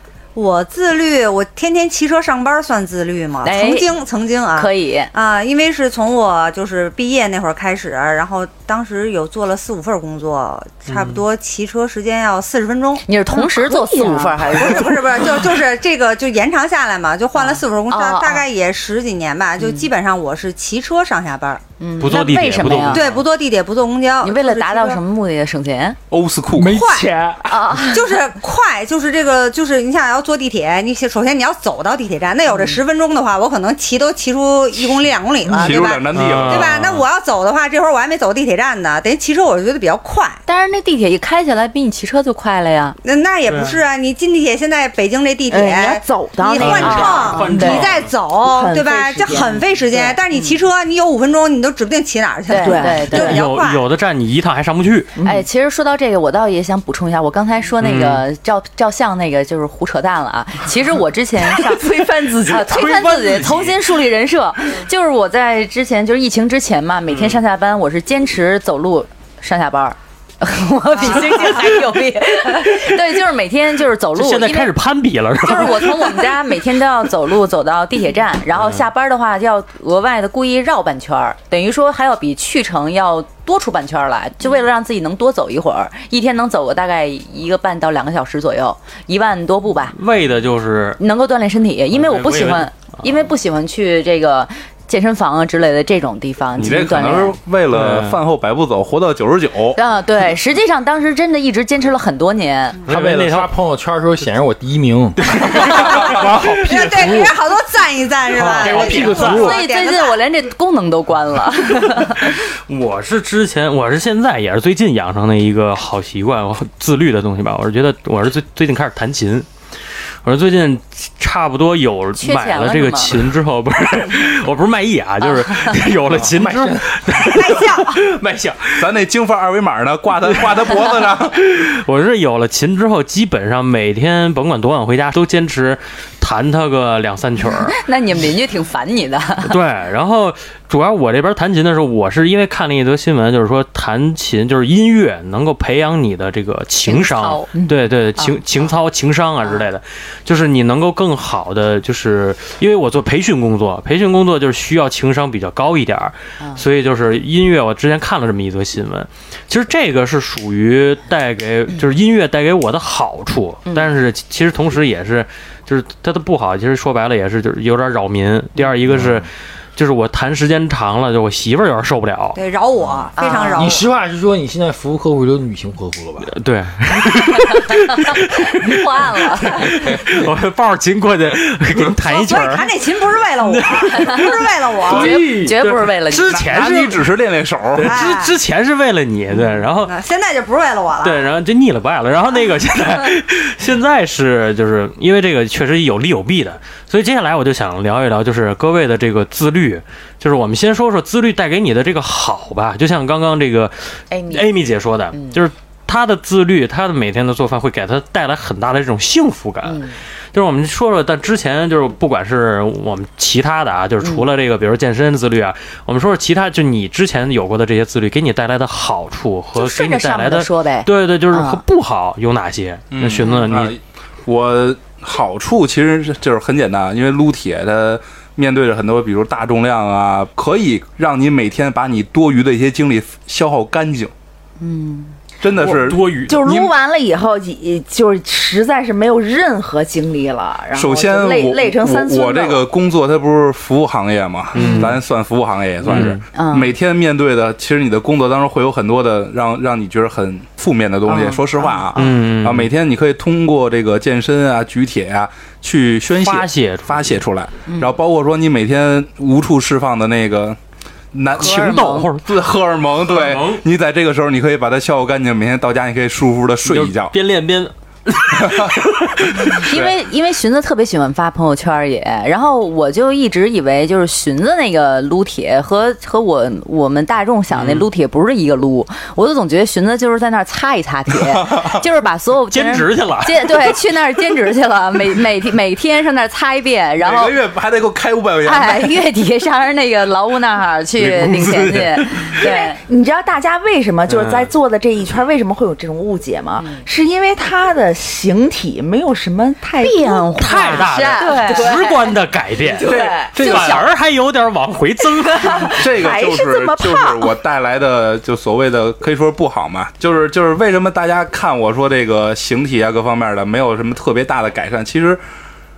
我自律，我天天骑车上班算自律吗？哎曾经曾经啊，可以，啊，因为是从我就是毕业那会儿开始，然后当时有做了四五份工作，差不嗯多骑车时间要四十分钟。 你是嗯同时做啊四五份儿还不是？是不是不是，就就是这个就延长下来嘛，就换了四五份工作，啊啊大大概也十几年吧，就基本上我是骑车上下班儿，嗯不坐那地铁为什不啊么坐呀公？对，不坐地铁，不坐公交。你为了就是骑达到车什么目的省钱？欧斯库，没钱，就是快，就是这个，就是你想要坐地铁，你首先你要走到地铁站，那有这十分钟的话，我可能骑都骑出一公里两公里了，骑啊对出吧点？难题了。对吧？那我要走的话，这会儿我还没走地铁站呢，等于骑车我就觉得比较快。但是那地铁一开起来，比你骑车就快了呀。那那也不是啊，你进地铁现在北京这地铁，哎你要走到啊你那个换乘，换乘你再走，很对吧？费时这间很费时间对。但是你骑车，你有五分钟，你都指不定骑哪儿去了。对对就比对。较有快有的站你一趟还上不去，哎，其实说到这个，我倒也想补充一下，我刚才说那个照照相那个就是胡扯淡了啊。其实我之前上推翻自己，推翻自己，重新树立人设。就是我在之前就是疫情之前嘛，每天上下班我是坚持走路上下班儿。 我比星星还牛逼， 对，就是每天就是走路。现在因为开始攀比 了是就嗯吧？是我从我们家每天都要走路走到地铁站，然后下班的话要额外的故意绕半圈儿，等于说还要比去程要多出半圈儿来，就为了让自己能多走一会儿，一天能走个大概一个半到两个小时左右，一万多步吧，为的就是能够锻炼身体。因为我不喜我以欢为，因为不喜欢去这个健身房啊之类的这种地方你进这行可锻能炼是。为了饭后百步走，活到九十九。啊，对，实际上当时真的一直坚持了很多年，他为了那发条朋友圈的时候显示我第一名，玩好屁对对，人家好多赞一赞是吧？给我屁股服务我所以最近我连这功能都关了。 我是之前，我是现在也是最近养成的一个好习惯，我自律的东西吧。我是觉得我是最最近开始弹琴，我是最近差不多 有哦缺钱了买了这个是吗琴之后，不是 我不是卖艺啊，就是 有了琴之后哦卖笑， 卖笑。咱那京范二维码呢，挂他挂他脖子上。我是有了琴之后，基本上每天甭管多晚回家，都坚持弹它个两三曲儿。那你们邻居挺烦你的。 对，然后主要我这边弹琴的时候，我是因为看了一则新闻，就是说弹琴就是音乐能够培养你的这个情情商操，嗯对对，情情操、情商啊之类的。就是你能够更好的，就是因为我做培训工作，培训工作就是需要情商比较高一点儿，嗯所以就是音乐，我之前看了这么一则新闻，其实这个是属于带给就是音乐带给我的好处，但是其实同时也是就是它的不好，其实说白了也是就是有点扰民。第二一个是。就是我谈时间长了，就我媳妇儿有点受不了。对，饶我，非啊常饶你我。实话实说，你现在服务客户有女性客户了吧？对， 破案了，我抱着琴过去给你弹一曲 哦所以儿弹。这琴不是为了 我，不是为了我。对绝哎不是为了你之前拿是你只是练练手，哎之之前是为了你，对，然后 啊现在就不是为了我了。对，然后就腻了不爱了。然后那个 现在现在是就是因为这个确实有利有弊的，所以接下来我就想聊一聊，就是各位的这个自律，就是我们先说说自律带给你的这个好吧。就像刚刚这个 Amy， Amy 姐说的，嗯就是她的自律，她的每天的做饭会给她带来很大的这种幸福感。嗯就是我们说说，但之前就是不管是我们其他的啊，嗯就是除了这个，比如健身自律啊，我们说说其他，就你之前有过的这些自律给你带来的好处和就给顺你着带上来面的的说呗。对对，就是嗯和不好有哪些？那寻子，啊你我好处其实是就是很简单，因为撸铁它面对着很多，比如大重量啊，可以让你每天把你多余的一些精力消耗干净。嗯，真的是多余就是你撸完了以后，也就是实在是没有任何精力了，然后首先就我，累累成三寸我我肉这个工作它不是服务行业嘛，嗯咱算服务行业也算是、嗯每天面对的，其实你的工作当中会有很多的让让你觉得很负面的东西。嗯说实话啊，嗯啊，每天你可以通过这个健身啊、举铁啊去宣泄、发泄出发泄出来，嗯然后包括说你每天无处释放的那个。男情豆或者对荷尔蒙，对蒙你在这个时候，你可以把它消耗干净。每天到家，你可以舒服的睡一觉就。边练边因为因为寻子特别喜欢发朋友圈儿也，然后我就一直以为就是寻子那个撸铁和和我我们大众想那撸铁不是一个撸，我就总觉得寻子就是在那儿擦一 擦铁，就是把所有兼职去了。 兼对去那儿兼职去了，每每天每天上那儿擦一遍，然每后个月还得给我开五百块钱。哎月底上人那个劳务那儿去领钱去，对。你知道大家为什么就是嗯在坐的这一圈为什么会有这种误解吗？是因为它的形体没有什么太变化太大的是直观的改变，这个反而还有点往回增。这个就还是这么就是胖我带来的，就所谓的可以说不好嘛，就是就是为什么大家看我说这个形体啊各方面的没有什么特别大的改善，其实。